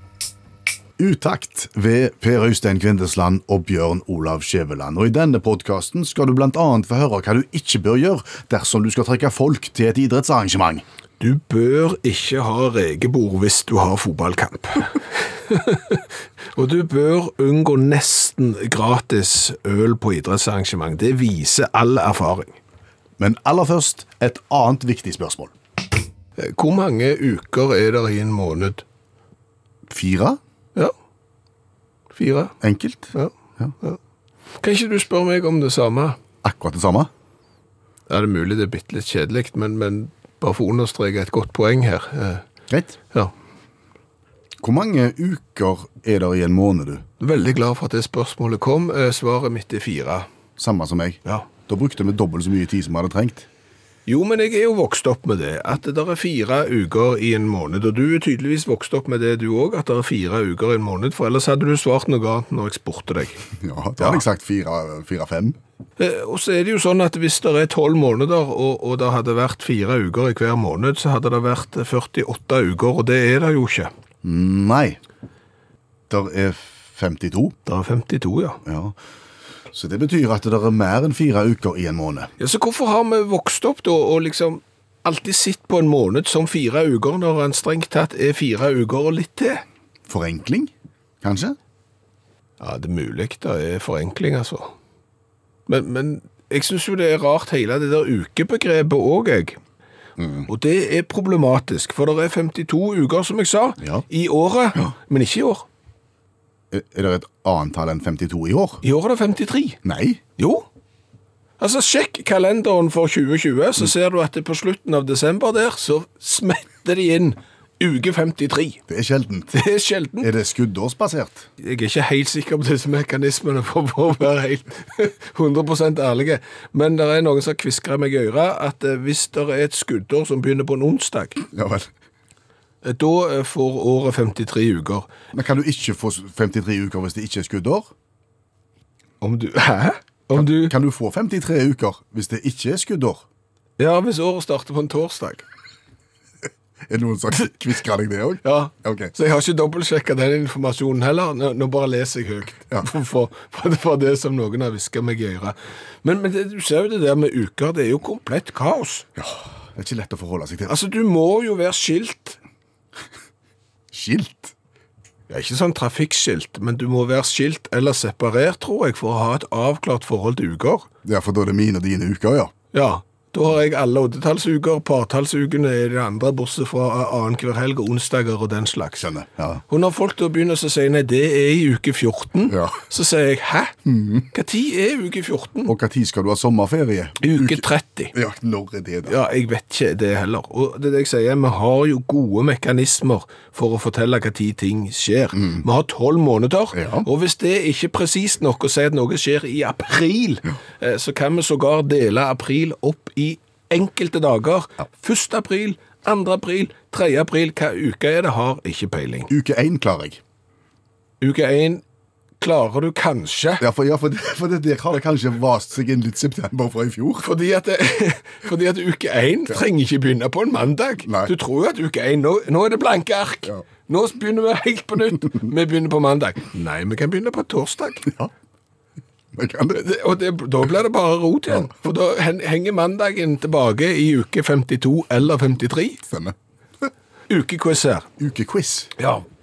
Utakt ved Per Øystein Kvindesland og Bjørn Olav Skjæveland. Og I denne podkasten skal du bl.a. få høre hva du ikke bør gjøre dersom du skal trekke folk til et idrettsarrangement. Du bør ikke ha rekebord hvis du har fotballkamp. og du bør unngå nesten gratis øl på idrettsarrangement. Det viser all erfaring. Men aller først et annet viktig spørsmål. Eh, Hvor mange uker er det i en måned? Fire? Ja. Fire. Enkelt? Ja. ja. Kan ikke du spørre meg om det samme? Akkurat det samme? Ja, det er mulig det er bitte litt kjedelig, men, men bare for å understreke et godt poeng her. Eh, Greit. Ja. Hvor mange uker er det i en måned, du? Veldig glad for at det spørsmålet kom. Eh, Svaret mitt er fire. Samme som meg. Ja. Da brukte vi dobbelt så mye tid som vi hadde trengt. Jo, men jeg er jo vokst opp med det, at det er fire uker i en måned, og du er tydeligvis vokst opp med det du òg, at det er fire uker i en måned, for ellers hadde du svart noe annet når jeg spurte deg. Ja, Da hadde jeg sagt fire- fire-fem. Eh, Og så er det jo sånn at hvis det er tolv måneder, og, og det hadde vært fire uker i hver måned, så hadde det vært 48 uker, og det er det jo ikke. Nei. Der er 52. Det er 52, ja. Ja. Så det betyr at det er mer enn fire uker i en måned. Ja, Så hvorfor har vi vokst opp da, og liksom alltid sett på en måned som fire uker, når han strengt tatt er fire uker og litt til? Forenkling, kanskje? Ja, det er mulig det er forenkling, altså. Men, men jeg syns jo det er rart hele det der ukebegrepet òg, jeg. Mm. Og det er problematisk, for det er 52 uker, som jeg sa, Ja. i året. Men ikke i år. Er er det et annet tall enn 52 i år? I år er det 53. Nei. Jo. Altså, sjekk kalenderen for 2020, Mm. så ser du at det på slutten av desember der, så smetter de inn uke 53. Det er sjeldent. Det er sjelden. Er det skuddårsbasert? jeg er ikke helt sikker på disse mekanismene for å være helt 100 ærlige, men det er noen som kviskrer meg i øret at eh, hvis det er et skuddår som begynner på en onsdag, Ja vel. eh, da eh, får året 53 uker. Men kan du ikke få 53 uker hvis det ikke er skuddår? Om du Hæ? Om du Kan du få 53 uker hvis det ikke er skuddår? Ja, hvis året starter på en torsdag. Er det noen som kvisker deg det òg? Ja. Ok. Så jeg har ikke dobbeltsjekka den informasjonen heller. Nå, nå bare leser jeg høyt. Ja. For, for, for, for det som noen har hviska meg i øret. Men, men det, du ser jo det der med uker. Det er jo komplett kaos. Ja, det er ikke lett å forholde seg til. Altså, du må jo være skilt Skilt? Ja, ikke sånn trafikkskilt, men du må være skilt eller separert, tror jeg, for å ha et avklart forhold til uker. Ja, for da er det mine og dine uker, ja. Ja, da har jeg alle oddetallsuker, partallsukene er det andre, bortsett fra annenhver helg og onsdager og den slags. Skjønner. Ja. Og når folk da begynner å si nei, det er i uke 14, Ja. Mhm. så sier jeg hæ? Hva tid er uke 14? Og når skal du ha sommerferie? Uke 30. Ja, når er det, da? Ja, jeg vet ikke det heller. Og det er det jeg sier, vi har jo gode mekanismer for å fortelle hva tid ting skjer. Vi har tolv måneder, Ja. og hvis det ikke er presist nok å si at noe skjer i april, eh, så kan vi sågar dele april opp i enkelte dager. 1. april, 2. april, 3. april, hva uke er det, har ikke peiling. Uke én klarer jeg. Uke 1 klarer du kanskje, Ja, for, ja, for, for det der har det kanskje vast seg inn litt september fra i fjor. Fordi at, fordi at uke 1 trenger ikke begynne på en mandag. Nei. Du tror jo at uke 1 nå, nå er det blanke ark. Ja. Nå begynner vi helt på nytt. Vi begynner på mandag. Nei, vi kan begynne på torsdag. Ja. Men kan det? Det- Og det, da blir det bare rot igjen. For da hen- henger mandagen tilbake i uke 52 eller 53. Stemmer. Ukequiz her. Ukequiz. Ja.